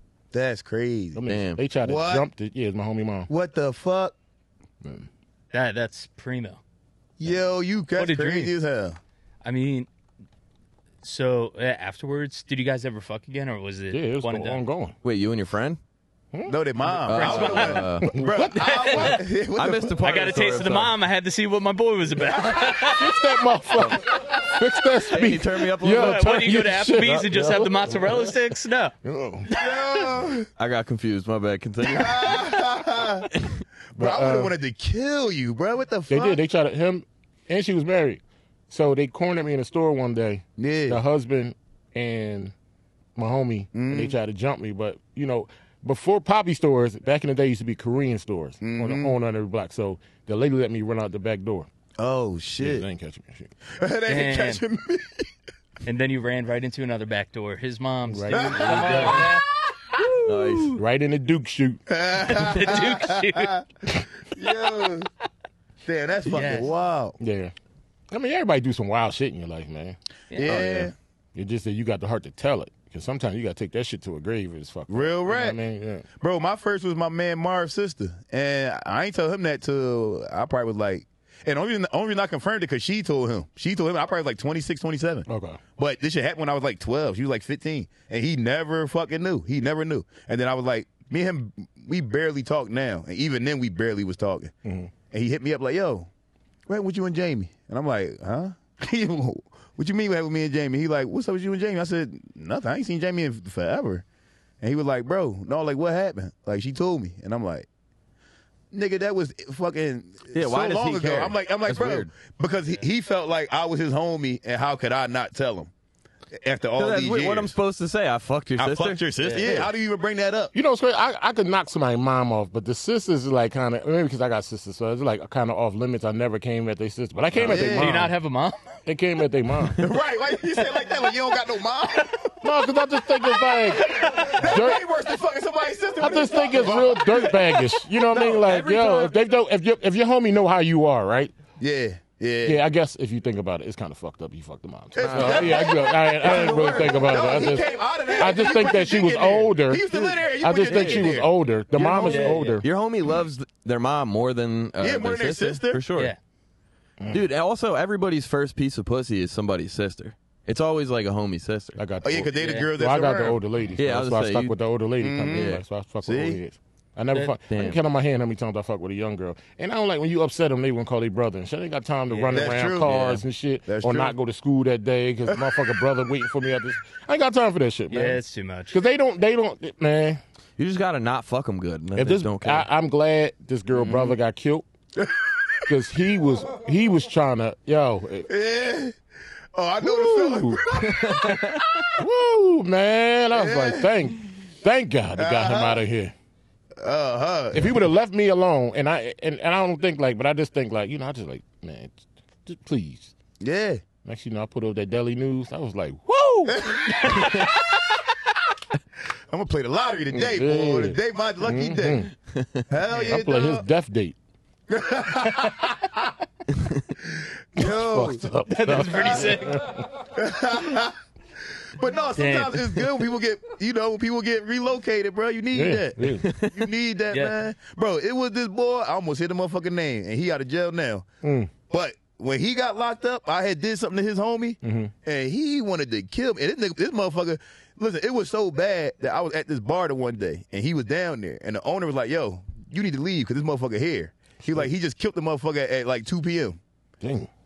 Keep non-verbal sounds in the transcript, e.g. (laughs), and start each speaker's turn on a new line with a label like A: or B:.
A: that's crazy.
B: I mean,
C: Damn.
B: They tried to
A: What?
B: jump the. Yeah, it's my homie mom.
A: What the fuck,
D: that that's primo.
A: yo? You got
D: What a
A: crazy
D: dream.
A: as hell.
D: I mean, so uh, afterwards, did you guys ever fuck again, or was it
B: Yeah, it was
D: one
B: going,
D: and done?
B: ongoing.
C: Wait, you and your friend?
A: No, they mom.
C: Uh,
A: Bro, I, what, (laughs) what
C: I
A: the
C: missed
A: fuck?
C: the part.
D: I got a
C: the story,
D: taste of
C: I'm
D: the
C: sorry.
D: mom. I had to see what my boy was
B: (laughs)
D: about.
B: (laughs) Fix that motherfucker. (laughs) Fix that
C: (laughs) Hey, you
B: speech.
C: turned me up a little
B: Yo,
C: bit.
D: what do you go
B: your
D: to
B: shit
D: Applebee's
B: up,
D: and just
B: yo.
D: have the mozzarella sticks? No.
B: Yo.
C: I got confused. My bad. (laughs) Continue.
A: Bro, I would have
B: uh,
A: wanted to kill you, bro. What the
B: They
A: fuck?
B: did. They tried to him, and she was married. So they cornered me in a store one day.
A: Yeah.
B: The husband and my homie. And
A: Mm.
B: they tried to jump me, but you know, before Poppy stores, back in the day, used to be Korean stores on
A: Mm-hmm.
B: the on every block. So the lady let me run out the back door.
A: oh
B: Yeah,
A: shit!
B: they ain't catching me. Shit.
A: (laughs) they ain't
D: Damn.
A: catching me.
D: And then you ran right into another back door. His mom's.
B: Right.
D: Come on,
C: nice.
B: Right in the Duke shoot.
A: (laughs)
D: man. (laughs) the Duke shoot.
A: Yo. (laughs) Damn, that's fucking
D: Yes.
A: wild.
B: Yeah. I mean, everybody do some wild shit in your life, man.
A: Yeah.
B: It's just that you got the heart to tell it. Because sometimes you got to take that shit to a grave as fuck.
A: Real
B: right.
A: rap.
B: I mean, yeah.
A: Bro, my first was my man Marv's sister. And I ain't tell him that till I probably was like, and only reason, only reason I confirmed it because she told him. She told him I probably was like 26, 27.
B: Okay.
A: But this shit happened when I was like 12. She was like 15. And he never fucking knew. He never knew. And then I was like, me and him, we barely talk now. And even then, we barely was talking. And he hit me up like, yo, what happened with you and Jamie? And I'm like, huh? (laughs) He, what you mean what happened with me and Jamie? He like, what's up with you and Jamie? I said, nothing. I ain't seen Jamie in forever. And he was like, bro, no, like what happened? Like she told me. And I'm like, nigga, that was fucking
C: Yeah,
A: so
C: why does
A: long
C: he
A: ago.
C: care?
A: I'm like, I'm like,
C: That's
A: bro,
C: weird.
A: because he, he felt like I was his homie, and how could I not tell him after all
C: That's
A: these
C: what-
A: years?
C: what I'm supposed to say? I fucked your
A: I
C: sister.
A: fucked your sister. Yeah. how do you even bring that up?
B: You know, it's crazy. I, I could knock somebody's mom off, but the sisters is like kind of maybe because I got sisters, so it's like kind of off limits. I never came at their sister, but I came at
A: Oh,
B: their
A: Yeah.
B: mom.
D: Do you not have a (laughs) mom?
B: they came at their mom. (laughs)
A: (laughs)
B: no,
A: right? Why you say it like that? Like you don't got no mom?
B: because I just think it's
A: Way
B: like dirt.
A: worse than fucking somebody's sister.
B: I
A: What are you
B: just think
A: talking
B: it's
A: about?
B: real dirtbaggish. You know what I mean? Like,
C: every
B: yo,
C: time-
B: if they don't, if your if your homie know how you are, right?
A: Yeah, yeah.
B: Yeah, I guess if you think about it, it's kind of fucked up. You fucked the mom. too. So, yeah, I, go- I,
A: (laughs)
B: I didn't really think about
A: No,
B: it. I
A: Oh, he
B: just,
A: came out of there.
B: I just
A: You
B: think
A: put
B: that she
A: your
B: was
A: dick in there.
B: older.
A: He used to live there. You
B: I
A: put
B: just
A: your
B: think
A: dick
B: she
A: in
B: was
A: there.
B: older. The mom is
C: Yeah, yeah,
B: older.
C: Your homie loves th- their mom more than uh,
A: Yeah, more than their sister. Mm.
C: for sure.
D: Yeah.
C: Dude, and also everybody's first piece of pussy is somebody's sister. It's always like a homie sister.
B: I got.
A: Oh yeah,
B: the-
A: because they the
D: Yeah.
A: girls
B: Well,
A: that's
B: I got the
A: around.
B: older ladies.
C: Yeah, I
B: Yeah,
C: was
B: so I
C: saying,
B: stuck
C: you-
B: with the older lady. company.
C: Yeah.
B: like, So I
A: Mm-hmm.
B: fuck
A: See?
B: with older ladies. I I never fuck. I
C: Damn.
B: can count on my hand how many times I fuck with a young girl. And I don't like when you upset them, they gonna call their brother and shit. I ain't got time to run
A: that's
B: around
A: true.
B: cars and shit
A: That's
B: or
A: true.
B: not go to school that day because motherfucker brother waiting for me at this. I ain't got time for that shit,
D: Yeah,
B: man.
D: it's too much.
B: Cause they don't, they don't, man.
C: You just gotta not fuck them good. And
B: If
C: they
B: this,
C: don't care.
B: I, I'm glad this girl
A: Mm-hmm.
B: brother got killed because he was, he was trying to, yo,
A: Yeah. Oh, I know the feeling.
B: Woo. (laughs) Woo, man. I was like, thank, thank God they got him out of here.
A: Uh huh.
B: If he would have left me alone, and I and, and I don't think like, but I just think like, you know, I just like, man, just please.
A: Yeah.
B: Next, you know, I put up that Daily News. I was like, woo.
A: I'm gonna play the lottery today, boy.
B: Yeah.
A: Today my lucky day. Hell yeah,
B: I play his
A: dog.
B: death date.
A: Yo.
B: Fucked (laughs) up.
D: That's pretty (laughs) sick.
A: But no,
D: Damn.
A: sometimes it's good when people get, you know, when people get relocated, bro. You need
B: Yeah,
A: that.
B: yeah.
A: You need that,
D: Yeah.
A: man. Bro, it was this boy. I almost hit the motherfucking name, and he out of jail now. But when he got locked up, I had did something to his homie, and he wanted to kill me. And this, nigga, this motherfucker, listen, it was so bad that I was at this bar the one day, and he was down there, and the owner was like, "Yo, you need to leave because this motherfucker here." He like he just killed the motherfucker at like 2 p.m.
B: Dang.